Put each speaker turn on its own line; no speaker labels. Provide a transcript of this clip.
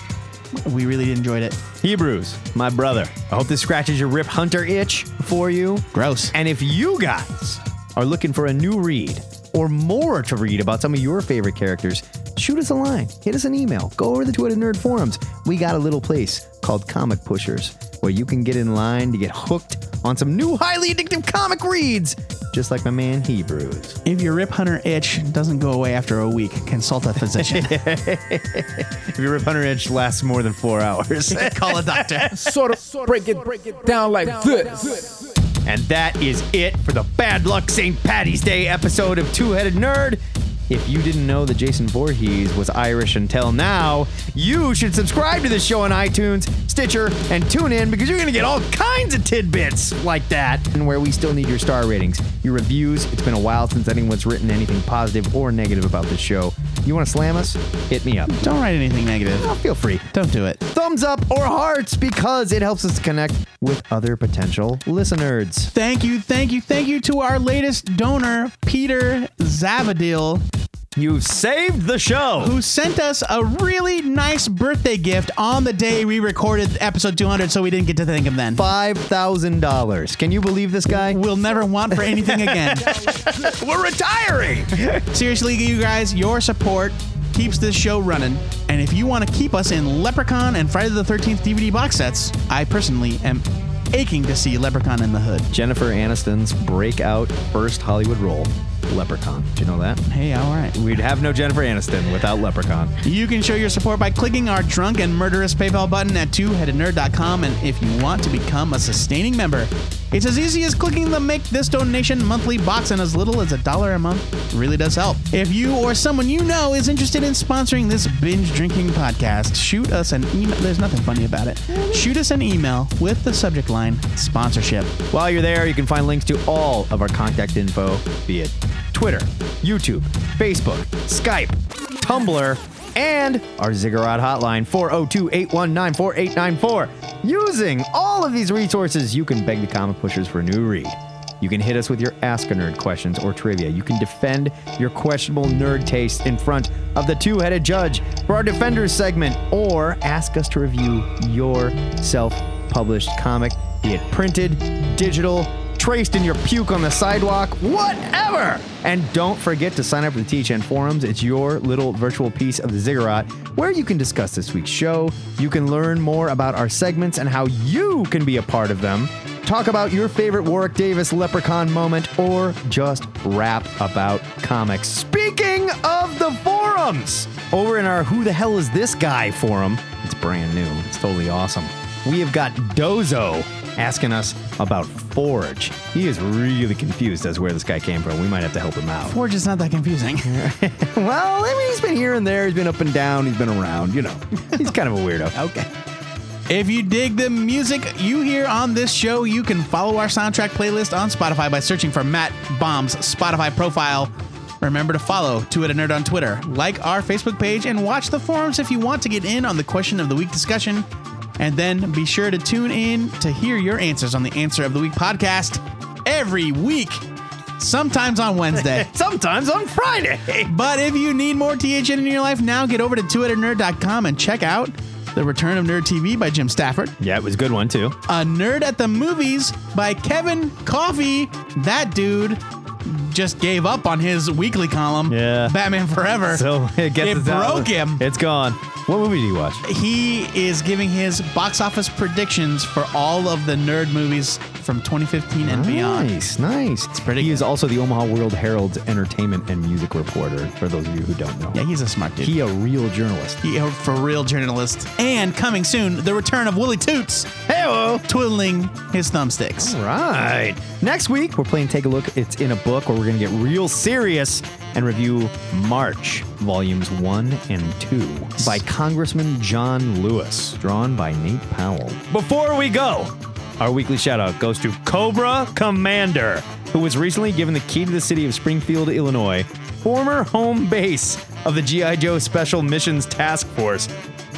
We really enjoyed it.
Hebrews, my brother. I hope this scratches your Rip Hunter itch for you.
Gross.
And if you guys are looking for a new read or more to read about some of your favorite characters, shoot us a line, hit us an email, go over to the Twitter Nerd forums. We got a little place called Comic Pushers where you can get in line to get hooked on some new highly addictive comic reads, just like my man Hebrews.
If your Rip Hunter itch doesn't go away after a week, consult a physician.
If your Rip Hunter itch lasts more than four hours.
Call a doctor.
Sort of break it, break it down like this.
And that is it for the Bad Luck St. Patty's Day episode of Two Headed Nerd. If you didn't know that Jason Voorhees was Irish until now, you should subscribe to this show on iTunes, Stitcher, and tune in because you're going to get all kinds of tidbits like that. And where we still need your star ratings, your reviews. It's been a while since anyone's written anything positive or negative about this show. You want to slam us? Hit me up.
Don't write anything negative.
Oh, feel free
Don't do it.
thumbs up or hearts because it helps us to connect with other potential listeners.
Thank you, thank you, thank you to our latest donor, Peter Zavadil,
You've saved the show.
who sent us a really nice birthday gift on the day we recorded episode 200, so we didn't get to thank him then.
five thousand dollars. Can you believe this guy?
We'll never want for anything again.
We're retiring.
Seriously, you guys, your support keeps this show running. And if you want to keep us in Leprechaun and Friday the 13th DVD box sets, I personally am aching to see Leprechaun in the Hood.
Jennifer Aniston's breakout first Hollywood role, Leprechaun. Do you know that?
Hey, all right.
We'd have no Jennifer Aniston without Leprechaun.
You can show your support by clicking our drunk and murderous PayPal button at twoheadednerd.com. And if you want to become a sustaining member, it's as easy as clicking the Make This Donation monthly box, and as little as a dollar a month really does help. If you or someone you know is interested in sponsoring this binge drinking podcast, shoot us an email. There's nothing funny about it. Shoot us an email with the subject line sponsorship.
While you're there, you can find links to all of our contact info, be it Twitter, YouTube, Facebook, Skype, Tumblr, and our Ziggurat hotline 402-819-4894. Using all of these resources, you can beg the comic pushers for a new read. You can hit us with your Ask a Nerd questions or trivia. You can defend your questionable nerd taste in front of the two headed judge for our Defenders segment, or ask us to review your self published comic, be it printed, digital, traced in your puke on the sidewalk, whatever. And don't forget to sign up for the THN forums. It's your little virtual piece of the ziggurat where you can discuss this week's show. You can learn more about our segments and how you can be a part of them. Talk about your favorite Warwick Davis leprechaun moment or just rap about comics. Speaking of the forums, over in our Who the Hell Is This Guy forum, it's brand new, it's totally awesome. We have got Dozo asking us about Forge. He is really confused as where this guy came from. We might have to help him out.
Forge is not that confusing.
Well, I mean, he's been here and there. He's been up and down. He's been around. You know, he's kind of a weirdo.
Okay. If you dig the music you hear on this show, you can follow our soundtrack playlist on Spotify by searching for Matt Bomb's Spotify profile. Remember to follow Two at a Nerd on Twitter, like our Facebook page, and watch the forums if you want to get in on the question of the week discussion. And then be sure to tune in to hear your answers on the Answer of the Week podcast every week, sometimes on Wednesday.
Sometimes on Friday.
But if you need more THN in your life now, get over to twoheadednerd.com and check out The Return of Nerd TV by Jim Stafford,
Yeah, it was a good one too.
A Nerd at the Movies by Kevin Coffey. That dude just gave up on his weekly column,
Yeah.
Batman Forever.
So it gets
It
us out.
broke him.
It's gone. What movie did you watch?
he is giving his box office predictions for all of the nerd movies from 2015 and beyond.
Nice, nice. It's
pretty
He
good.
is also the Omaha World Herald's entertainment and music reporter. For those of you who don't know,
Yeah, he's a smart dude.
he a real journalist.
He- a for real journalist. And coming soon, the return of Willie Toots. Hey, twiddling his thumbsticks.
Right. Next week, we're playing Take a Look. It's in a book where we're going to get real serious and review March, volumes one and two by Congressman John Lewis, drawn by Nate Powell. Before we go, our weekly shout out goes to Cobra Commander, who was recently given the key to the city of Springfield, Illinois, former home base of the G.I. Joe Special Missions Task Force.